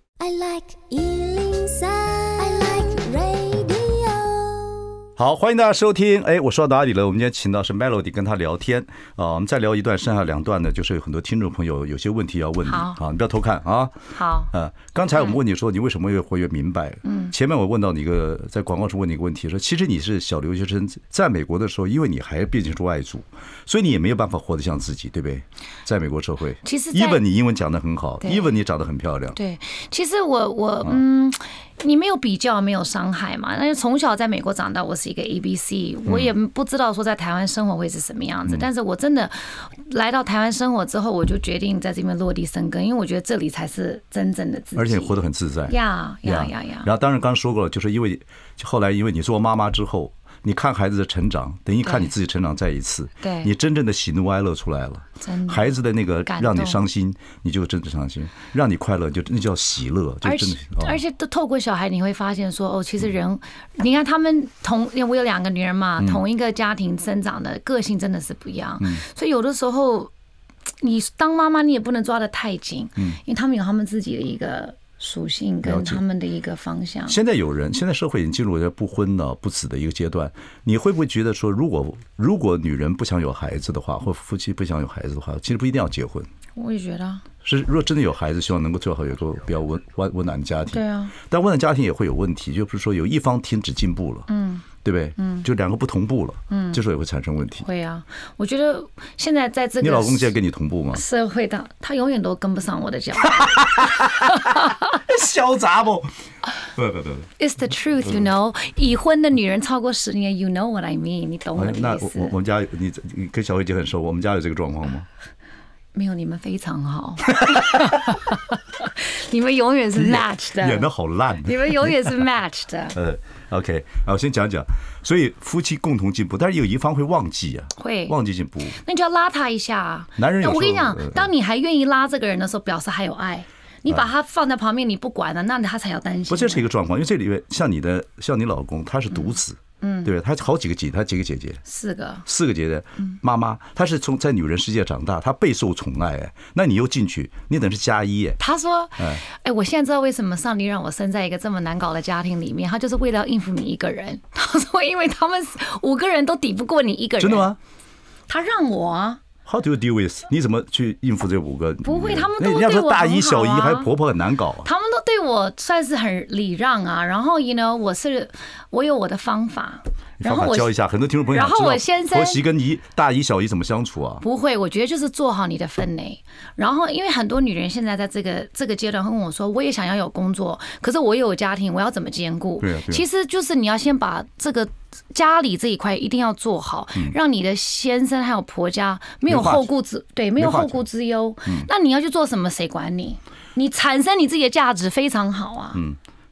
I like Ealing Sound. I like radio. 好，欢迎大家收听。哎，我说到哪里了？我们今天请到是 Melody 跟他聊天啊，我们再聊一段，剩下两段呢，就是有很多听众朋友有些问题要问你好啊，你不要偷看啊。好，呃，刚才我们问你说嗯你为什么越活越明白？嗯，前面我问到你一个在广告时问你一个问题，说其实你是小留学生，在美国的时候，因为你还毕竟是外族，所以你也没有办法活得像自己，对不对？在美国社会，其实在 even 你英文讲得很好对，even 你长得很漂亮，对，其实我啊我嗯，你没有比较，没有伤害嘛。但是从小在美国长大，我是一个 A B C，我嗯也不知道说在台湾生活会是什么样子。但是我真的来到台湾生活之后，我就决定在这边落地生根，因为我觉得这里才是真正的自己。而且你活得很自在。呀呀呀呀呀，然后当然刚说过了，就是因为就后来因为你做妈妈之后，你看孩子的成长，等于看对你自己成长再一次，对你真正的喜怒哀乐出来了。真的孩子的那个感让你动伤心，你就真的伤心；让你快乐，就那叫喜乐，就而真且的。哦嗯而且都透过小孩，你会发现说，哦，其实人，你看他们同，因为我有两个女人嘛，同一个家庭生长的个性真的是不一样，嗯所以有的时候你当妈妈，你也不能抓得太紧，因为他们有他们自己的一个属嗯性了跟解他们的一个方向。现在有人，现在社会已经进入了不婚呢不子的一个阶段。你会不会觉得说，如果如果女人不想有孩子的话，或夫妻不想有孩子的话，其实不一定要结婚。我也觉得，是，如果真的有孩子，希望能够最好有个比较温温温暖的家庭。对啊，但温暖家庭也会有问题，就比如说有一方停止进步了，嗯，对不对？嗯，就两个不同步了，嗯，这时候也会产生问题。会啊，我觉得现在在这个？你老公现在跟你同步吗 社会的，他永远都跟不上我的 脚。潇洒不？啊不不不 It's the truth, you know。已婚的女人超过十年，you know what I mean？你懂不，我哎的那意我思我。我们家有你你跟小慧姐很熟，我们家有这个状况吗？没有你们非常好， 你们永远是 match 的，演的好烂。啊你们永 远是 match 的，呃，OK，啊，我先讲讲，所以夫妻共同进步，但是有一方会忘记啊，会忘记进步，那就要拉他一下啊。男人有时候我跟你讲呃，当你还愿意拉这个人的时候，表示还有爱。你把他放在旁边，你不管了，那他才要担心。不，这是一个状况，因为这里面像你的，像你老公，他是独子，嗯，对吧？他好几个姐，他几个姐姐，四个，四个姐姐，嗯妈妈，她是从在女人世界长大，她备受宠爱，哎那你又进去，你等于是加一，哎他说：“哎，我现在知道为什么上帝让我生在一个这么难搞的家庭里面，他就是为了要应付你一个人。”他说：“因为他们五个人都抵不过你一个人。”真的？吗他让我啊， ？How do you deal with？你怎么去应付这五个女人？不会他们都那人家对说我大很姨、小姨好啊还有婆婆很难搞啊，他们都对我算是很礼让啊。然后，you know，我是我有我的方法，你然方后法我教一下，很多听众朋友然想后知我道先婆生媳跟姨、大姨、小姨怎么相处啊？不会，我觉得就是做好你的分内。然后，因为很多女人现在在这个这个阶段会问我说，我也想要有工作，可是我也有家庭，我要怎么兼顾？对啊对啊其实就是你要先把这个家里这一块一定要做好，让你的先生还有婆家没嗯有没话后顾之对，没有没话嗯后顾之忧。那你要去做什么，谁管你？你产生你自己的价值非常好啊。